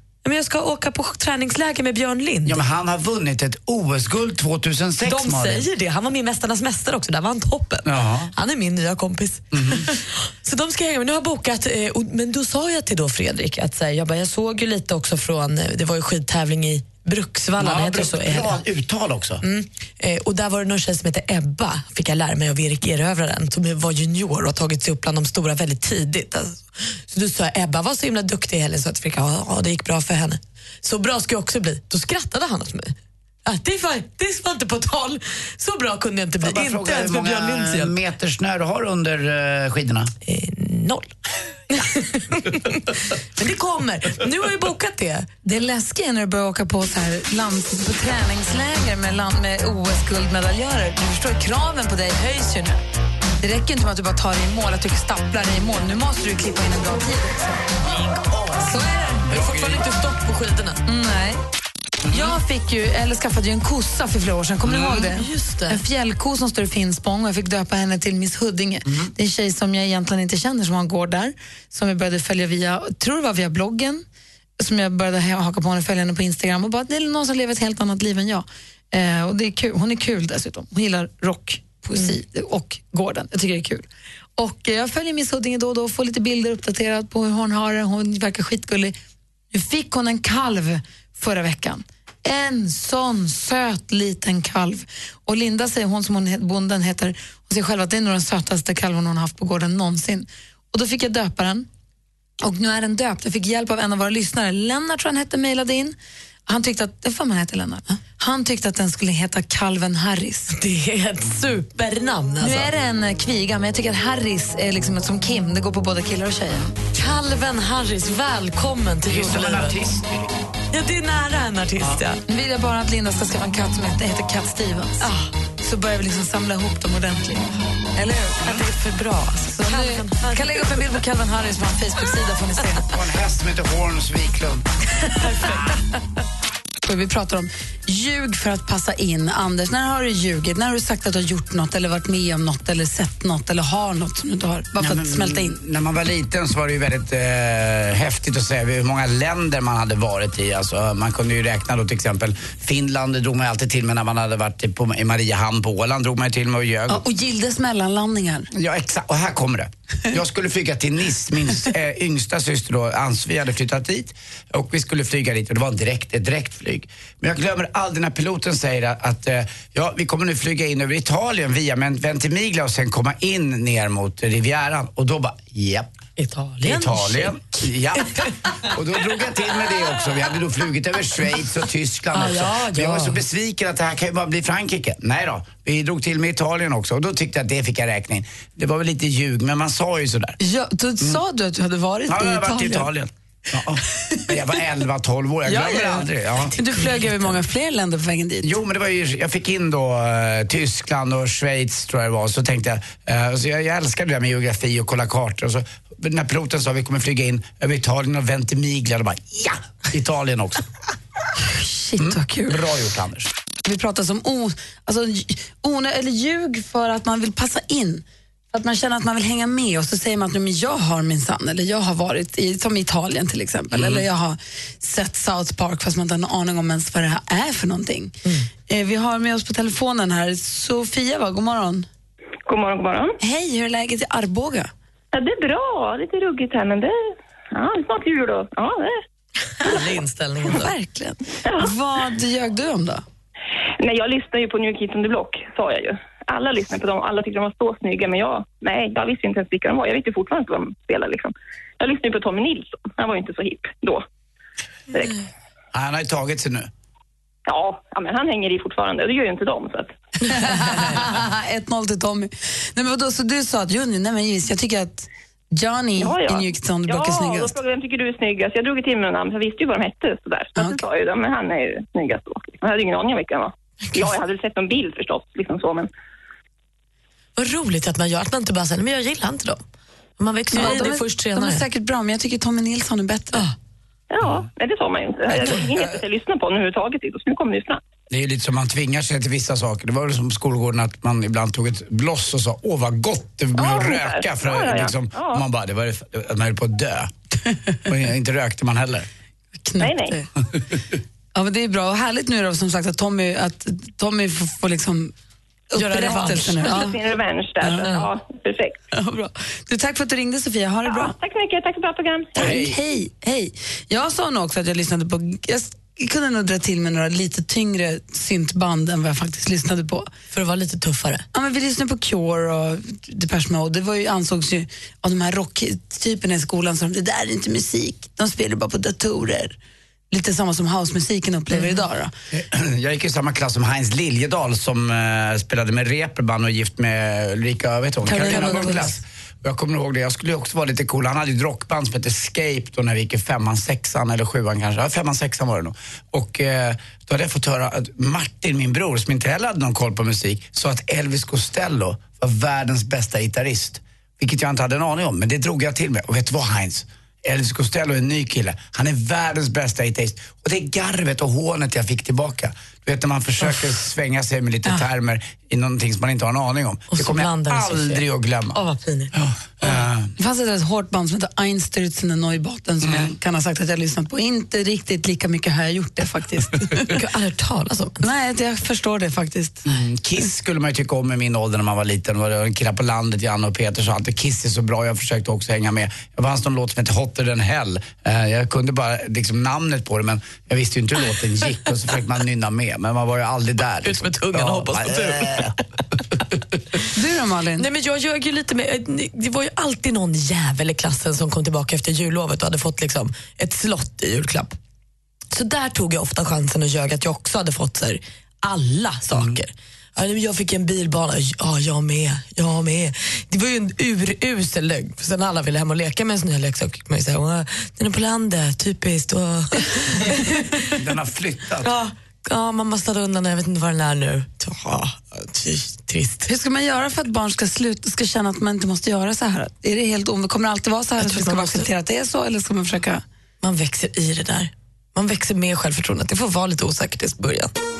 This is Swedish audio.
Men jag ska åka på träningsläger med Björn Lind. Ja, men han har vunnit ett OS-guld 2006, De Malin. säger det. Han var med i Mästarnas mästare också, där var han toppen. Ja. Han är min nya kompis. Så de ska hänga med. Nu har jag bokat, eh, och, men då sa jag till då Fredrik att så här, jag, bara, jag såg ju lite också från, eh, det var ju skidtävling i Bruksvallarna, Ja, heter det så? bra, uttal också. Mm. Eh, och där var det någon tjej som hette Ebba, fick jag lära mig av Erik Erövraren, som var junior och har tagit sig upp bland de stora väldigt tidigt. Alltså. Så då sa Ebba var så himla duktig i helgen så att jag fick, ja, det gick bra för henne. Så bra ska jag också bli. Då skrattade han åt mig. Ah, det, var, det var inte på tal. Så bra kunde jag inte bli. Jag Inte ens hur med Björn Linds många hjälp. meter snö du har under eh, skidorna? Eh, noll. Men det kommer. Nu har jag bokat det. Det är läskigt när du börjar åka på, så här land, på träningsläger med, land, med OS-guldmedaljörer. Du förstår, kraven på dig höjs ju nu. Det räcker inte med att du bara tar dig i mål, att du stapplar dig i mål. Nu måste du klippa in en bra tid. Så är det. Det är fortfarande inte stopp på skidorna. Mm, nej. Jag fick ju, eller skaffade ju en kossa för flera år sedan. Kommer ni ihåg det? det. En fjällko som står i Finspång och jag fick döpa henne till Miss Huddinge. Det är en tjej som jag egentligen inte känner som har en gård där. Som jag började följa via, tror det var via bloggen. Som jag började ha- haka på henne och följa henne på Instagram. Och bara, det är någon som lever ett helt annat liv än jag. Eh, och det är kul. Hon är kul dessutom. Hon gillar rock, poesi och gården. Jag tycker det är kul. Och eh, jag följer Miss Huddinge då och då och får lite bilder uppdaterat på hur hon har det. Hon verkar skitgullig. Nu fick hon en kalv förra veckan. En sån söt liten kalv. Och Linda säger, hon som hon, bonden heter, hon säger själv att det är nog den sötaste kalven hon har haft på gården någonsin. Och då fick jag döpa den. Och nu är den döpt. Jag fick hjälp av en av våra lyssnare. Lennart tror han hette, mejlade in. Han tyckte att, det får man hette Lennart. Han tyckte att den skulle heta Kalven Harris. Det är ett supernamn alltså. Nu är det en eh, kviga, men jag tycker att Harris är liksom som Kim. Det går på både killar och tjejer. Calvin Harris, välkommen till Det är som en jordelivet. Ja, det är nära en artist ja. Nu vill jag bara att Linda ska skaffa en katt som heter, heter Cat Stevens. Så börjar vi liksom samla ihop dem ordentligt. Eller hur? Att det är för bra. Alltså. Så nu, kan lägga upp en bild på Calvin Harris på Facebook-sida får ni se. Och en häst som heter Horns Wiklund. Och Vi pratar om ljug för att passa in. Anders, när har du ljugit? När har du sagt att du har gjort något eller varit med om något eller sett något eller har något som du inte har? Bara för att smälta in. När man var liten så var det ju väldigt eh, häftigt att säga hur många länder man hade varit i. Alltså, man kunde ju räkna då till exempel Finland drog man alltid till med när man hade varit på, i Mariehamn på Åland drog man till med och ljög. Ja, och Gildes mellanlandningar. Ja, exakt. Och här kommer det. Jag skulle flyga till Nice, min äh, yngsta syster då, Ann-Sofie hade flyttat dit och vi skulle flyga dit och det var en direkt, ett direktflyg. Men jag glömmer aldrig när piloten säger att, att äh, ja, vi kommer nu flyga in över Italien via Ventimiglia och sen komma in ner mot Rivieran och då bara, japp. Italien. Italien. Ja. Och då drog jag till med det också. Vi hade då flugit över Schweiz och Tyskland Ah, också. ja, Men Jag var ja. så besviken att det här kan ju bara bli Frankrike. Nej då, vi drog till med Italien också och då tyckte jag att det fick jag räkna in. Det var väl lite ljug, men man sa ju sådär. Ja, då sa du att du hade varit Ja, i jag har Italien. varit i Italien. Ja. Men jag var 11-12 år, jag Ja, glömmer ja. aldrig. Ja. Du flög över många fler länder på vägen dit. Jo, men det var ju, jag fick in då eh, Tyskland och Schweiz tror jag det var. Så tänkte jag, eh, så jag, jag älskade det där med geografi och kolla kartor. Och så, när piloten sa att vi kommer flyga in över Italien och Ventimiglia, då bara ja, Italien också. Shit vad kul. Bra gjort Anders. Vi pratar om o, alltså, onö, eller ljug för att man vill passa in. Att man känner att man vill hänga med och så säger man att "Nej, men jag har minsann, eller jag har varit i, som i Italien till exempel, eller jag har sett South Park fast man inte har en aning om ens vad det här är för någonting. Eh, vi har med oss på telefonen här Sofia, va? god morgon. God morgon, god morgon. Hej, hur är läget i Arboga? Ja, det är bra. Lite ruggigt här, men det, ja, det är snart jul då. Ja, det. Härlig inställning ändå. Verkligen. Vad ljög du om då? Nej, jag lyssnar ju på New Kids on the Block, sa jag ju. Alla lyssnar på dem, alla tyckte de var så snygga, men jag, nej, jag visste inte ens vilka de var. Jag vet ju fortfarande inte vad de spelar liksom. Jag lyssnade på Tommy Nilsson. Han var ju inte så hipp då. Direkt. Han har ju tagit sig nu. Ja, ja, men han hänger i fortfarande och det gör ju inte de. Så att, 1-0 till Tommy. Nej, men vadå, så du sa att Johnny, nej men just, jag tycker att Johnny ja, ja. i New Kids on the Block är Ja, då snyggast. frågade jag vem tycker du är snyggast. Jag drog ett till med namn, jag visste ju vad de hette. Sådär. Så Ja, att okej. sa ju, men han är ju snyggast då. Jag hade ingen aning om vilka han var. Ja, jag hade väl sett någon bild förstås, liksom så, men Vad roligt att man gör, att man inte bara säger, men jag gillar inte dem. Man växer Ja, de, det är, först de är säkert bra, men jag tycker Tommy Nilsson är bättre. Ah. Ja, nej, det sa man ju inte. Har ingen gett att jag lyssnar på överhuvudtaget. Så nu kommer det ju fram. Det är ju lite som man tvingar sig till vissa saker. Det var väl som skolgården att man ibland tog ett bloss och sa åh vad gott det blir Ja, att röka. För Ja, ja, ja. Liksom, Ja. och man bara, det var att man höll på att dö. och inte rökte man heller. Nej, det. ja, men det är bra. Och härligt nu då, som sagt, att Tommy, att Tommy får, får liksom Göra upprättelse nu. Ja. Ja. Sin revansch där. så, Ja, perfekt. Ja, bra. Du, tack för att du ringde Sofia, ha det bra. Ja, tack så mycket. Tack för bra program. Hej. hej, hej. Jag sa nog också att jag lyssnade på, jag kunde nog dra till med några lite tyngre syntband än vad jag faktiskt lyssnade på. För att vara lite tuffare. Ja, men vi lyssnade på Cure och Depeche Mode. Det var ju, ansågs ju av de här rocktyperna i skolan som det där är inte musik, de spelar bara på datorer. Lite samma som housemusiken upplever idag. Då. Jag gick i samma klass som Heinz Liljedahl som eh, spelade med Reeperbahn och gift med Ulrika, vet hon, Carolina. Och Jag kommer ihåg det, jag skulle också vara lite cool. Han hade ett rockband som hette Escape då när vi gick i femman, sexan eller sjuan kanske. Ja, femman, sexan var det nog. Och eh, då hade jag fått höra att Martin, min bror, som inte heller hade någon koll på musik, sa att Elvis Costello var världens bästa gitarrist. Vilket jag inte hade en aning om, men det drog jag till med. Och vet du vad Heinz? Elvis Costello är en ny kille. Han är världens bästa gitarrist. Och det är garvet och hånet jag fick tillbaka. Vet när man försöker svänga sig med lite termer i någonting som man inte har en aning om. Och det kommer jag aldrig att glömma. Åh, vad pinigt. Eh, Det fanns ett hårt band som hette Einstürzen Neubauten som jag kan ha sagt att jag har lyssnat på. Inte riktigt lika mycket har jag gjort det faktiskt. Jag har aldrig hört talas om. Nej, jag förstår det faktiskt. Mm, Kiss skulle man ju tycka om i min ålder när man var liten. Det var killar på landet, Janne och Peter sa alltid Kiss är så bra, jag försökte också hänga med. Det fanns någon låt som hette Hotter than hell. Eh, Jag kunde bara liksom namnet på det men jag visste ju inte hur låten gick och så försökte man nynna med men man var ju aldrig där. Ut med tungan och hoppas på tur. Du då Malin? Nej, men jag ljög ju lite med, det var ju alltid någon jävel i klassen som kom tillbaka efter jullovet och hade fått liksom ett slott i julklapp. Så där tog jag ofta chansen att ljöga att jag också hade fått så här, alla saker. Ja, men Jag fick en bilbana, ja jag med, jag med. Det var ju en urusel lögn. Sen alla ville hem och leka med en sån här leksak man ju säga, "Åh, den är på landet, typiskt. Och Den har flyttat. ja, ja, mamma ställde undan jag vet inte var den är nu. Ja, trist. Hur ska man göra för att barn ska, sluta, ska känna att man inte måste göra så här? Är det helt om, kommer det alltid vara så här Jag att vi ska måste- acceptera att det är så eller ska man försöka? Man växer i det där. Man växer med självförtroendet. Det får vara lite osäkert i början.